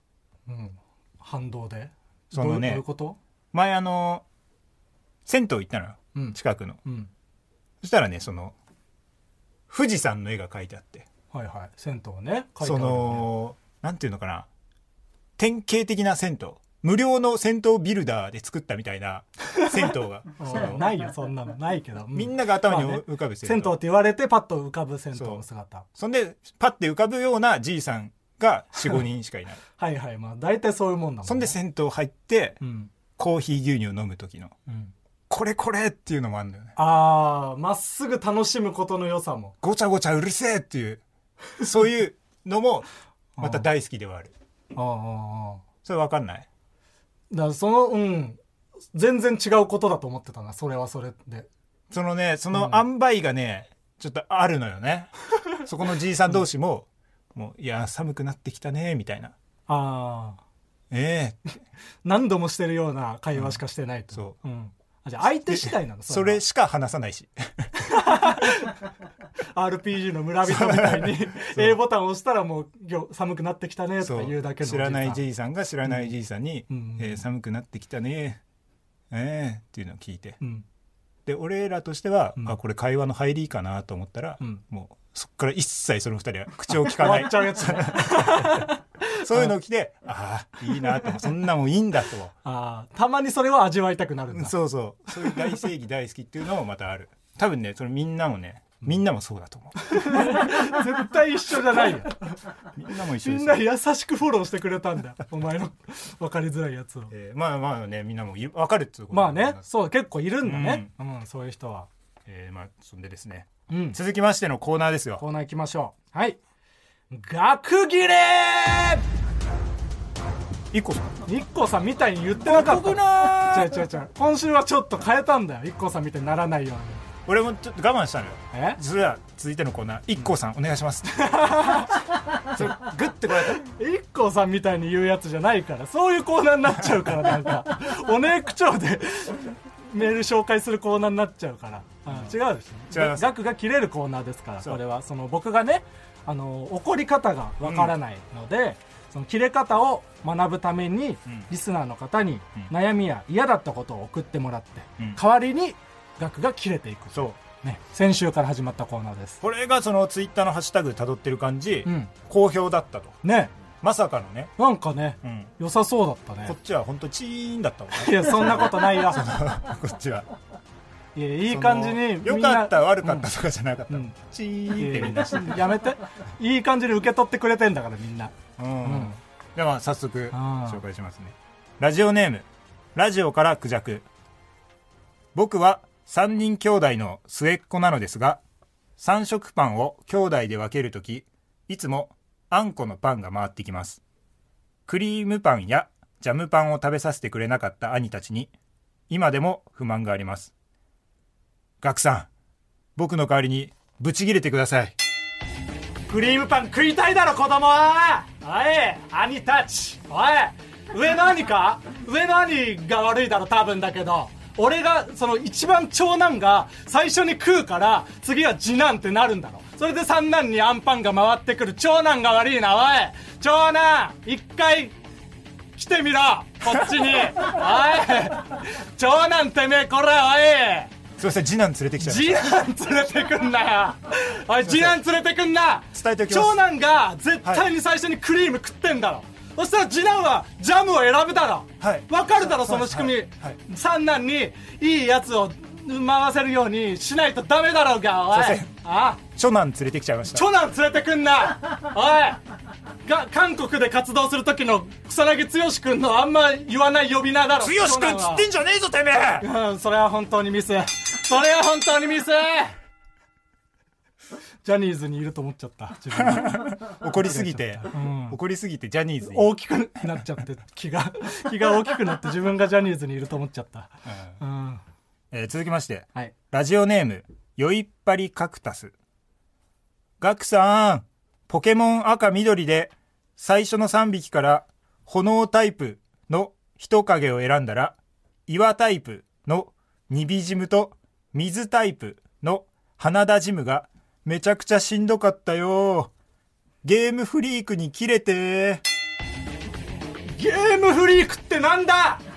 なうん。反動でそのねどういうどういうこと前あの銭湯行ったのようん。近くのうん。そしたらねその富士山の絵が描いてあってはいはい。銭湯ね。書いてそあるよねのなんていうのかな典型的な銭湯無料の銭湯ビルダーで作ったみたい な銭湯がうんそのない よ、そんなの。ないけど。みんなが頭にまあね浮かべて銭湯って言われて、パッと浮かぶ銭湯の姿。そんで、パッて浮かぶようなじいさんが4、5人しかいない。はいはい。まあ、大体そういうもんだもんね。そんで銭湯入って、うん。コーヒー牛乳飲む時の、うん。これこれっていうのもあるんだよね。ああ、まっすぐ楽しむことの良さも。ごちゃごちゃうるせえっていう、そういうのも、また大好きではある。ああ。それわかんないだからそのうん全然違うことだと思ってたなそれはそれでそのね、そうのん塩梅がね、ちょっとあるのよね。 そこのじいさん同士も、もう、いや、寒くなってきたね、みたいな。ああええ何度もしてるような会話しかしてないと、そうんあじゃあ相手次第なのうそれしか話さない しは RPG の村人み たいに A ボタンを押したらもう今日寒くなってきたねとそか言うだけうの知らないおじ J さんが知らないじいさんにうん「えー寒くなってきたねええっていうのを聞いてさんうんで俺らとしては、うんあこれ会話の入りかなと思ったら、うんもうそっから一切その二人は口を聞かな 終わいっちゃうやつねそういうのを着てああいいなとそんなもんいいんだとあーたまにそれは味わいたくなるんだそうそうそういう大正義大好きっていうのもまたある多分ねそれみんなもねみんなもそうだと思絶対一緒じゃないようみんなも一緒で みすんなよ、優しくフォローしてくれたん だお前の分かりづらいやつをえーまあまあねみんなもい分かるっていうことまだあと思いねます、そう結構いるんだね、うんそういう人は、えーまあそんでですねうん、続きましてのコーナーですよコーナー行きましょうはい学切れ一個さん日光さんみたいに言ってなかった違う違う違う今週はちょっと変えたんだよ日光さんみたいにならないよ俺もちょっと我慢したのようにえそれでは続いてのコーナー一個さんお願いします それグッてこられた日光さんみたいに言うやつじゃないからそういうコーナーになっちゃうからなんかおねえ口調でメール紹介するコーナーになっちゃうから、うん違うでしょ違います額が切れるコーナーですからそうこれはその僕がねあの怒り方がわからないので、その切れ方を学ぶために、んリスナーの方にうん悩みや嫌だったことを送ってもらって、うん代わりに額が切れていくそうね、先週から始まったコーナーですこれがそのツイッターのハッシュタグ辿ってる感じ、うん好評だったとねまさかのね、なんかねうん、良さそうだったねこっちは本当チーンだったもんいやそんなことないよね こっちはいやいいい感じに良みんなかった悪かったとかじゃなかった、うんうんチーンってみんなして、うんやめていい感じに受け取ってくれてんだからみんなうんうんでは早速あー紹介しますねラジオネームラジオからクジャク僕は3人兄弟の末っ子なのですが3食パンを兄弟で分けるときいつもあんこのパンが回ってきますクリームパンやジャムパンを食べさせてくれなかった兄たちに今でも不満がありますガクさん僕の代わりにブチギレてくださいクリームパン食いたいだろ子供はおい兄たちおい上の兄か上の兄が悪いだろ多分だけど俺がその一番長男が最初に食うから次は次男ってなるんだろそれで三男にアンパンが回ってくる長男が悪いなおい長男一回来てみろこっちにおい長男てめえこらおいすいません次男連れてきちゃいました次男連れてくんなよおい次男連れてくんな伝えておきます長男が絶対に最初にクリーム食ってんだろ、そしたら次男はジャムを選ぶだろ、はいわかるだろその仕組み、はいはい三男にいいやつを回せるようにしないとダメだろうがおいすいませんあ長男連れてきちゃいました長男連れてくんなおいが韓国で活動する時の草薙剛君のあんま言わない呼び名だろ剛君つってんじゃねえぞてめえうん、それは本当にミス。それは本当にミスジャニーズにいると思っちゃった。自分 怒りすぎて、ん怒りすぎてジャニーズに、うん大きくなっちゃって、気が、気が大きくなって自分がジャニーズにいると思っちゃった。うん。えー続きましてはい。ラジオネームよいっぱりカクタスガクさんポケモン赤緑で最初の3匹から炎タイプの人影を選んだら岩タイプのニビジムと水タイプの花田ジムがめちゃくちゃしんどかったよゲームフリークにキレてゲームフリークってなんだ